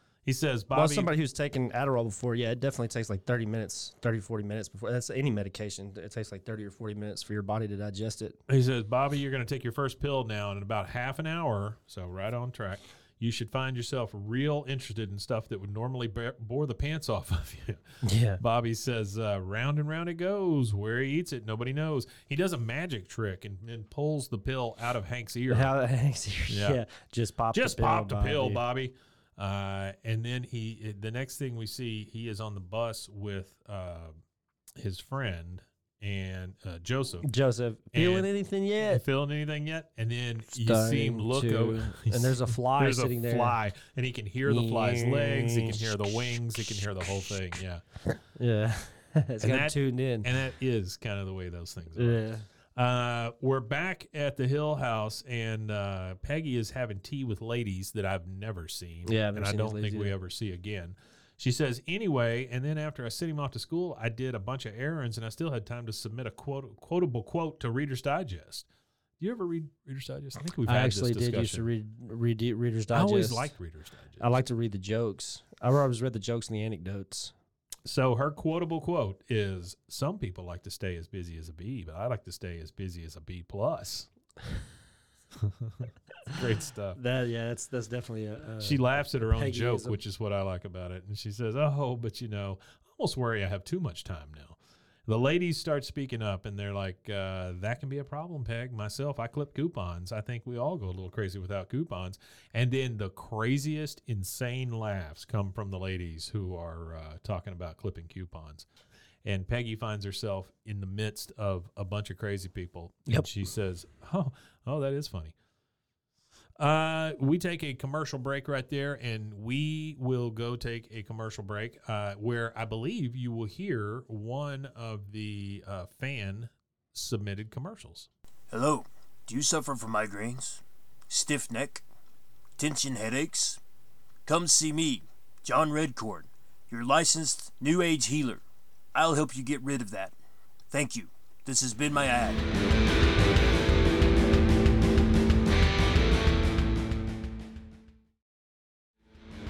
He says, Well, "Bobby, somebody who's taken Adderall before, yeah, it definitely takes like 30 minutes, 30, 40 minutes before. That's any medication. It takes like 30 or 40 minutes for your body to digest it. He says, Bobby, you're going to take your first pill now, and in about half an hour, so right on track, you should find yourself real interested in stuff that would normally b- bore the pants off of you. Yeah. Bobby says, uh, round and round it goes. Where he eats it, nobody knows. He does a magic trick and, and pulls the pill out of Hank's ear. How that hangs here. Yeah. Yeah. Just pop Just the pill, popped a pill, Bobby. Bobby. Uh, and then he, it- the next thing we see, he is on the bus with uh, his friend and uh, Joseph. Joseph, feeling And- anything You yet? feeling anything yet? And then you see Starting him look to- over, and there's a fly there's sitting a there. fly, and he can hear the fly's legs, he can hear the wings, he can hear the whole thing. Yeah, Yeah. it's And got that- tuned in. and that is kind of the way those things are. yeah. Uh, we're back at the Hill House, and uh, Peggy is having tea with ladies that I've never seen. Yeah, I've never and I seen these don't ladies think we either. ever see again. She says, anyway, and then after I sent him off to school, I did a bunch of errands, and I still had time to submit a quote, quotable quote to Reader's Digest. Do you ever read Reader's Digest? I think we've I had actually this did used to discussion. read, read Reader's I Digest. always liked Reader's Digest. I like to read the jokes. I always read the jokes and the anecdotes. so her quotable quote is: "Some people like to stay as busy as a bee, but I like to stay as busy as a bee plus." Great stuff. That yeah, that's that's definitely a. a She laughs at her own joke, Peggyism. which is what I like about it. And she says, "Oh, but you know, I almost worry I have too much time now." The ladies start speaking up, and they're like, uh, "That can be a problem, Peg. Myself, I clip coupons. I think we all go a little crazy without coupons." And then the craziest, insane laughs come from the ladies who are uh, talking about clipping coupons. And Peggy finds herself in the midst of a bunch of crazy people. And Yep. she says, "Oh, oh, that is funny." Uh, we take a commercial break right there, and we will go take a commercial break uh, where I believe you will hear one of the uh, fan submitted commercials. Hello. Do you suffer from migraines? Stiff neck? Tension headaches? Come see me, John Redcorn, your licensed New Age healer. I'll help you get rid of that. Thank you. This has been my ad.